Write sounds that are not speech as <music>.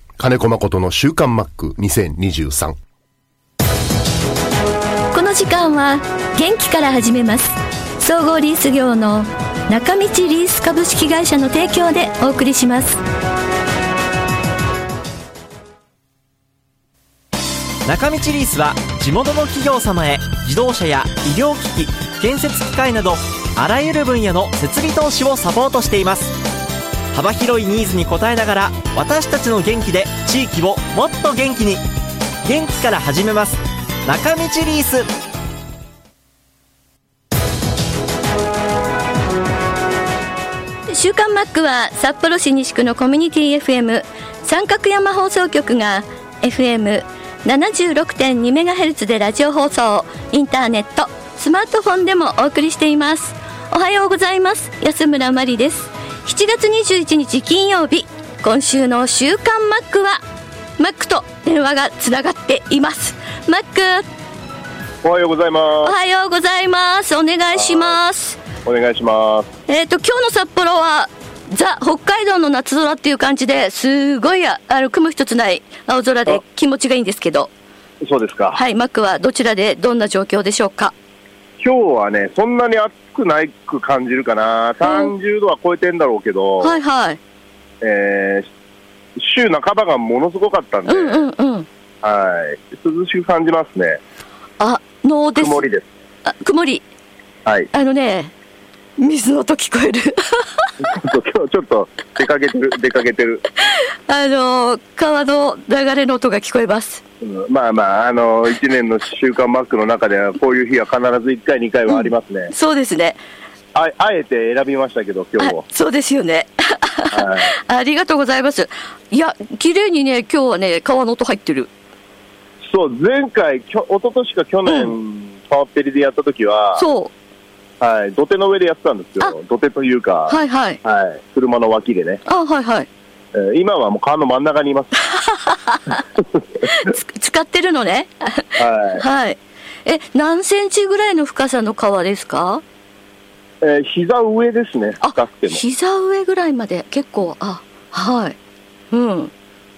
金子誠の週刊マック2023。この時間は元気から始めます総合リース業の中道リース株式会社の提供でお送りします中道リースは地元の企業様へ自動車や医療機器建設機械などあらゆる分野の設備投資をサポートしています幅広いニーズに応えながら私たちの元気で地域をもっと元気に元気から始めます中道リース週刊マックは札幌市西区のコミュニティ FM 三角山放送局が FM76.2 メガヘルツでラジオ放送インターネットスマートフォンでもお送りしていますおはようございます安村真理です7月21日金曜日今週の週刊マックはマックと電話がつながっていますマックおはようございおまはようございますお願いしますす。お願いします。えっ、と今日の札幌はザ北海道の夏空っていう感じですごいああの雲一つない青空であ気持ちがいいんですけど、そうですか。はい、マックはどちらでどんな状況でしょうか。今日はね、そんなに暑くないく感じるかな。30度は超えてんだろうけど、はいはい、えー週半ばがものすごかったんで、うんうんうん。はい、涼しく感じますね。あのです。曇りです。あ曇り。 <laughs> はい。あのね、水の音聞こえる。 <laughs> ちょっと今日ちょっと出かけてる、出かけてる。あの川の流れの音が聞こえます。うんまあまあ、あの、一年の週間マックの中では、こういう日は必ず1回、2回はありますね。そうですね。ああえて選びましたけど、今あ日も。そうですよね。 <laughs> はいありがとうございます。いや綺麗にね今日はね川の音入ってる。そう、前回、きょ一昨年か去年、パワーペリでやった時は、そうはい、土手の上でやってたんですあよ。土手というか、はいはい。はい、車の脇でね、あはいはい。えー今はもう川の真ん中にいます。つ使ってるのね。はい。はい。え、何センチぐらいの深さの川ですかえー膝上ですね、深あく、ても。膝上ぐらいまで。結構、あ、はい。うん。